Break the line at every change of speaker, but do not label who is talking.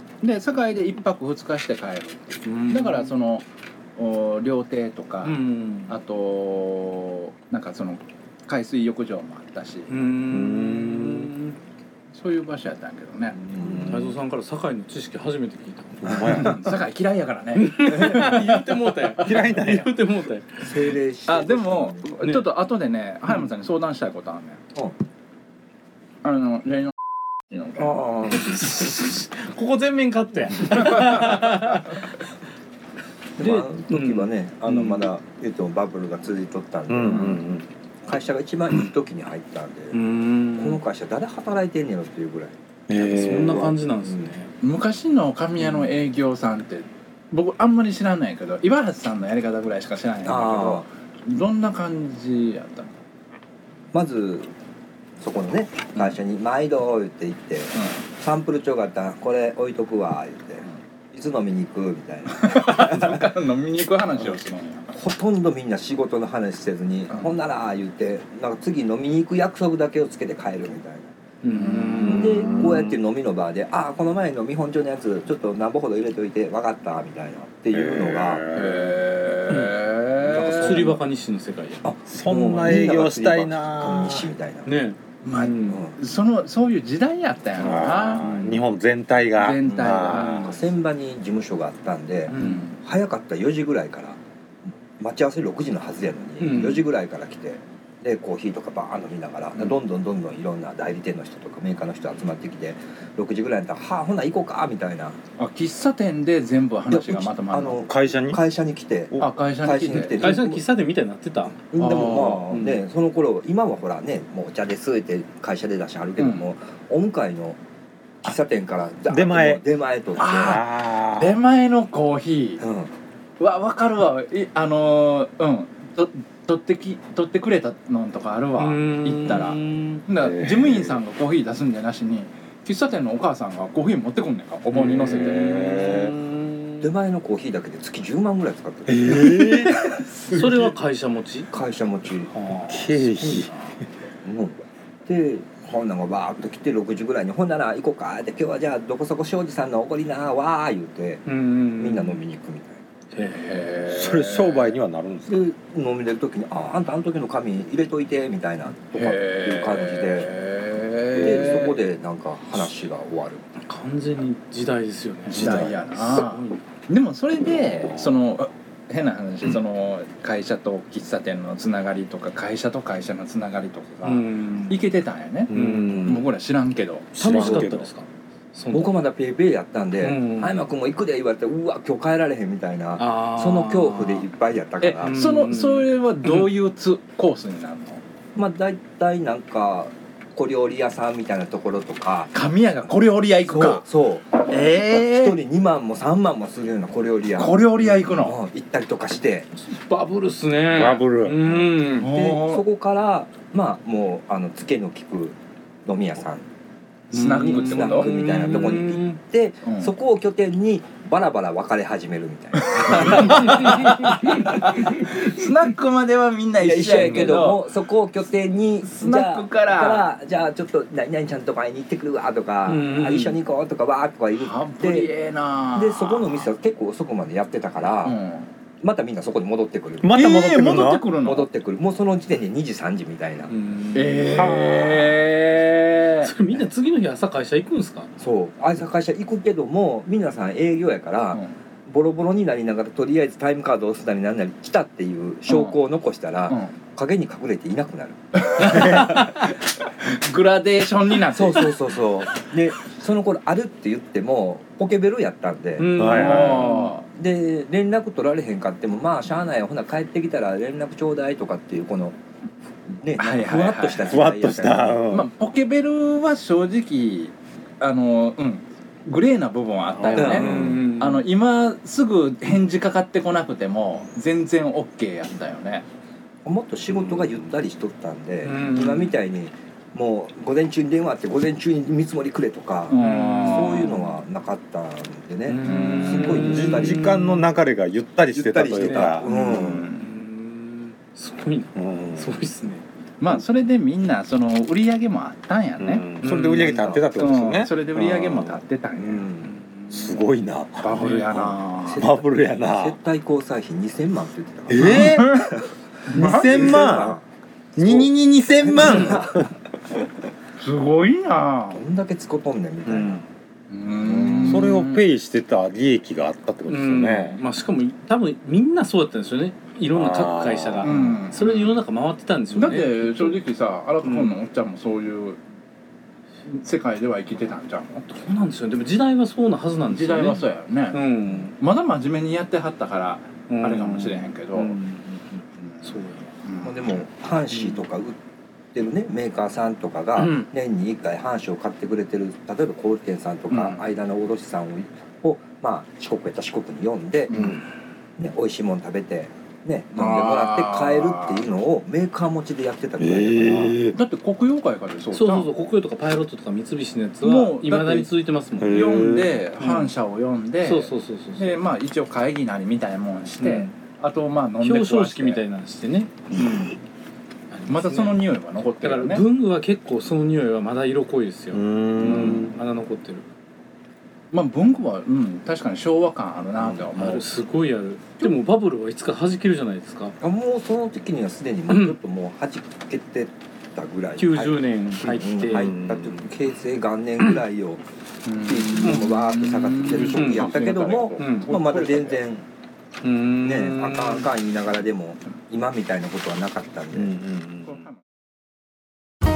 で堺で一泊二日して帰るっていうだからそのお料亭とか
うん
あとなんかその海水浴場もあったし
うーん
そういう場所やったんやけどね
太蔵さんから堺の知識初めて聞いた
堺嫌いやからね
言ってもうたや
嫌いなんや
言ってもうたや
精霊して
あでも
ね
ちょっと後でね葉山さんに相談したいことあるね
うん
あの例のの
ああ
ここ全面カッ トや
でもあの時はね、あの
うん
まだ言うてもバブルが続いとったんで、
うんうん
会社が一番いい時に入ったんで、
うー
この
ん
会社誰働いてんねやろっていうぐらい
うんへ
そ
ー
んな感じなんですね
昔の紙屋の営業さんって僕あんまり知らないけど岩橋さんのやり方ぐらいしか知らないんだけどどんな感じやったの
まずそこのね会社に「毎度」言って行って、サンプル帳があったら「これ置いとくわ」言って、いつ飲みに行く?」みたいな
飲みに行く話をするんや
ほとんどみんな仕事の話せずに「
うん
ほんなら」言ってなんか次飲みに行く約束だけをつけて帰るみたいな。
うーん
でこうやって飲みのバーで「ああこの前の見本帳のやつちょっと何歩ほど入れておいて分かった」みたいなっていうのが、
へ
釣りバカ日誌の世界や
あ
そんな営業したいな
みんが釣りバカみたいな、
ね
まあ
うん
そのそういう時代やったんやろ
あ
な
ー日本全体が
全体
あ
が
船場に事務所があったんで、
うん
早かった4時ぐらいから待ち合わせ6時のはずやのに、
うん
4時ぐらいから来てでコーヒーとかバーン飲みながら、どんどんどんどんいろんな代理店の人とかメーカーの人集まってきて6時ぐらいになったら「はあほな行こうか」みたいな
あ喫茶店で全部話がまとま
あ
る
の
会社に
会社に来て
あ会社に来て
会社の喫茶店みたいになってた
でもま
あ
あ
ー
ね、その頃今はほらねもうお茶ですって会社で出しはるけども、お向かいの喫茶店からザーッと
出前
もう出前とって
あ
出前のコーヒ
うん、
ーわ分かるわいあのーうんと取ってき取ってくれたのとかあるわ行ったらだから事務員さんがコーヒー出すんじゃなしに喫茶店のお母さんがコーヒー持ってこんねんかお盆に乗せて
出前のコーヒーだけで月10万ぐらい使ってる、
それは会社持ち
会社持ち
はあ
経費
もうでほんなんがバーッと来て6時ぐらいに「ほんなら行こうか」って「今日はじゃあどこそこ庄司さんのおごりなわー」言うてみ
み
んな飲みに行くみたいな。
それ商売にはなるんですか
で飲み出る時に「ああんたあの時の紙入れといて」みたいなとかっていう感じででそこでなんか話が終わる
完全に時代ですよね
時代や
すご
ない
ね
でもそれでそのあ変な話、その会社と喫茶店のつながりとか会社と会社のつながりとかが
ん
いけてたんやね、
うん
僕ら知らんけど
楽しかったですかその
僕まだペイペイやったんで
う
「
ん
あいまくんも行くで」言われて「うわ今日帰られへん」みたいな
あー
その恐怖でいっぱいやったか
え
ら
うん
そのそれはどういうつコースになるの
まあ大体なんか小料理屋さんみたいなところとか
神谷が小料理屋行くか
そう
え
1
え
人2万も3万もするような小料理屋
小料理屋行くの
うん行ったりとかして
バブルっすね
バブル
うん
で
おー
そこからまあもうあのつけの利く飲み屋さん
スナックって
ス
こ
ナック
と
みたいなとこに行って、
うん
そこを拠点にバラバラ別れ始めるみ たいな
スナックまではみんない
や
一
一
緒
緒
や
や
け
け
ど
どもそこを拠点に
スナックから
じゃあじゃあちょっと何々ちゃんと会いに行ってくるわとか、
うんうん
あ一緒に行こうとかわーとか言
ハ
っ
ブリ
て
ええな
でそこの店は結構遅くまでやってたから、
うん
またみんなそこに戻ってくる、
また戻ってくる
ええ戻っ
の
てくるの
戻ってくるもうその時点で2時3時みたいな、
ええ
それみんな次の日朝会社行くんすか
そうあいさ会社行くけども皆さん営業やから、
うん
ボロボロになりながらとりあえずタイムカードを押すなりなんなり来たっていう証拠を残したら、
うん
影に隠れていなくなる
グラデーションになって
そ
る
うそうそうそう でその頃あるって言ってもポケベルやったんで、
ん
はい
あ
で連絡取られへんかってもまあしゃあないよほな帰ってきたら連絡ちょうだいとかっていうこのね
はいはい
ふ
はい
わっとした
ふわっとし
時
た
代やから
ーまあポケベルは正直あのうんグレーな部分はあったよ
う
ね
ん
あの今すぐ返事かかってこなくても全然 OK やったよね
もっと仕事がゆったりしとったんで、
うん
今みたいにもう午前中に電話あって午前中に見積もりくれとか、そういうのはなかったんでね、
うん
すごいゆったり
時間の流れがゆったりしてたというか
ゆったりしてたうん
うんすごいな
うん
すごいっすね
まあそれでみんなその売り上げもあったんや
う
ね、
んそれで売り上げ立ってたってことですよ
うん
ね
それで売り上げも立ってたん
う
や、
ん
すごいな
バブルやな
バブルやな
接待交際費2000万って言ってたから
え 二千万ににに二千万
すごいな
どんだけ使っとんねんみたいな、
それを
イ
ペイしてた利益があったってことですよね
うんまあしかも多分みんなそうだったんですよねいろんな各会社
あ
が
ー
うん
それで世の中回ってたんですよ
だ
ね
って正直さ荒川のおっちゃんもそういう世界では生きてたんじゃん
そうなんですよねでも時代はそうなはずなんです
時
よね
代はそうやよね、
うん
まだ真面目にやってはったからあれかもしれへ
ん
んけど、
うんうんそう
まあ、でも半紙とか売ってるねメーカーさんとかが
うん
年に1回半紙を買ってくれてる例えば小売店さんと
う
か
ん
間の卸さんををまあ四国やったら四国に呼んで、ね、美味しいもん食べて、ね、飲んでもらって買えるっていうのをメーカー持ちでやってたみたいだから。
ええ
だって国用界からそう
そう
じゃ
そ
ん
うそう国用とかパイロットとか三菱のやつ
もうだっ
は
て
いまだに続いてますもん
へ
読ん
へ
で反社を読んで、
そうそうそうそう
でまあ一応会議なりみたいなもんして、
うん
あとまあ飲んで
表彰式みた
ない
なのしてね
またその匂いは残って
だ
る
か
よ
ら
ね
文具は結構その匂いはまだ色濃いですよ
う
うん
ん
まだ残ってる
まあ文具はうん確かに昭和感あるなとは思
あ
う、
るすごいあるでもバブルはいつか弾けるじゃないですか
もうその時にはすでにもうちょっともうはじけてたぐらい
90年入って、
うん入ったっていうか形成元年ぐらいをピーチもわーっと下がってきてる時やったけども、
うん
まあ、まだ全然ねあかんあかん言いながらでも今みたいなことはなかったんで、